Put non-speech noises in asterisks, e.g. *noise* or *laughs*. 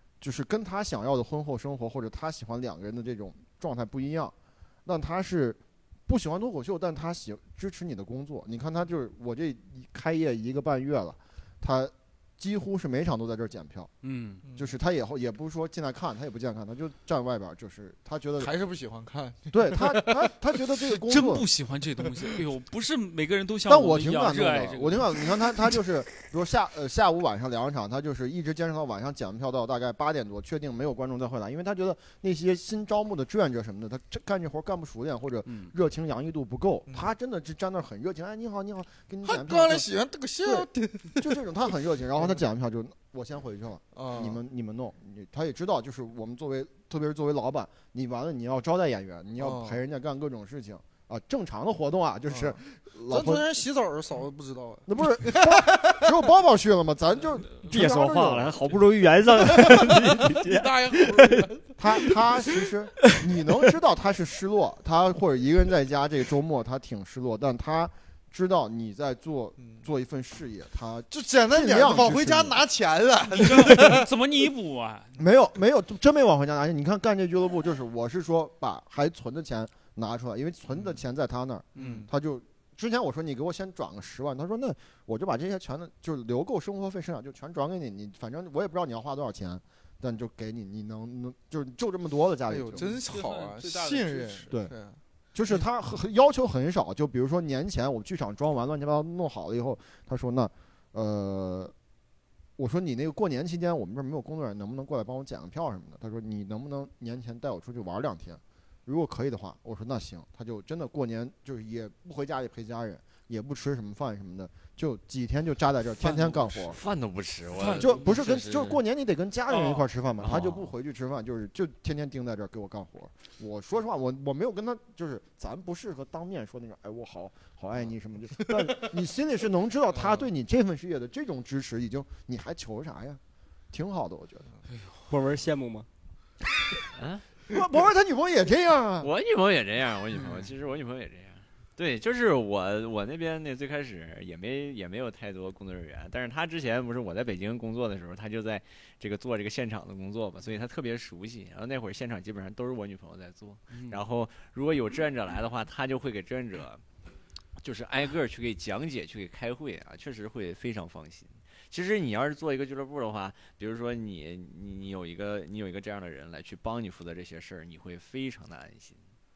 就是跟他想要的婚后生活或者他喜欢两个人的这种状态不一样。那他是不喜欢脱口秀，但他喜支持你的工作。你看他就是我这一开业一个半月了，他几乎是每场都在这儿检票，嗯，就是他以后也不是说进来看，他也不进来看，他就站外边儿，就是他觉得还是不喜欢看。对他他他觉得这个工真作不喜欢这东西。哎呦，不是每个人都像但我我们一挺样感动热爱这，的个。我 *laughs* 挺感动。你看他，他就是，比如下呃下午晚上两场，他就是一直坚持到晚上检票到大概八点多，确定没有观众再会来，因为他觉得那些新招募的志愿者什么的，他这干这活干不熟练或者嗯， *laughs* 热情洋溢度不够嗯，他真的是站那儿很热情，哎你好你好，给你还检票刚，来喜欢这个笑，就这种他很热情，然 *laughs* 后后他讲一票就我先回去了，啊，嗯你们你们弄，你他也知道，就是我们作为，特别是作为老板，你完了你要招待演员，你要哦嗯陪人家干各种事情啊，正常的活动啊，就是哦嗯老咱昨婆嗯天洗澡的嫂子不知道啊。那不是只有包包去了吗？咱就别说话了，好不容易圆上了。你大爷！我他他其实你能知道他是失落，他或者一个人在家这个周末他挺失落，但他知道你在做嗯做一份事业，他就简单点尽，量往支回持家你拿钱了。怎么弥补啊？没有没有真没往回家拿钱。你看干这俱乐部就是我是说把还存的钱拿出来，因为存的钱在他那儿，嗯，他就。之前我说你给我先转个十万，他说那我就把这些全的就是留够生活费，剩下就全转给你，你反正我也不知道你要花多少钱，但就给你，你能能就是就这么多了，家哎里呦，就真好啊，最大的信支任。持对就是他很很要求很少，就比如说年前我们剧场装完乱七八糟弄好了以后，他说那，呃，我说你那个过年期间我们这儿没有工作人员，能不能过来帮我检个票什么的？他说你能不能年前带我出去玩两天？如果可以的话，我说那行，他就真的过年就是也不回家里陪家人，也不吃什么饭什么的，就几天就扎在这儿，天天干活。 *laughs* 饭都不吃，我饭就不是跟是就是过年你得跟家人一块儿吃饭嘛，哦他就不回去吃饭，就是就天天盯在这儿给我干活儿。我说实话，我我没有跟他就是咱不适合当面说那种，哎，我好好爱你什么，就是，但你心里是能知道他对你这份事业的这种支持，已经你还求啥呀？挺好的，我 *laughs* 觉得。博文羡慕吗？博博文他女朋友也这样啊，我女朋友也这样，我女朋友其实我女朋友也这样。对，就是我我那边那最开始也没也没有太多工作人员，但是他之前不是我在北京工作的时候，他就在这个做这个现场的工作嘛，所以他特别熟悉。然后那会儿现场基本上都是我女朋友在做，然后如果有志愿者来的话，他就会给志愿者就是挨个儿去给讲解、去给开会啊，确实会非常放心。其实你要是做一个俱乐部的话，比如说你你你有一个你有一个这样的人来去帮你负责这些事儿，你会非常的安心，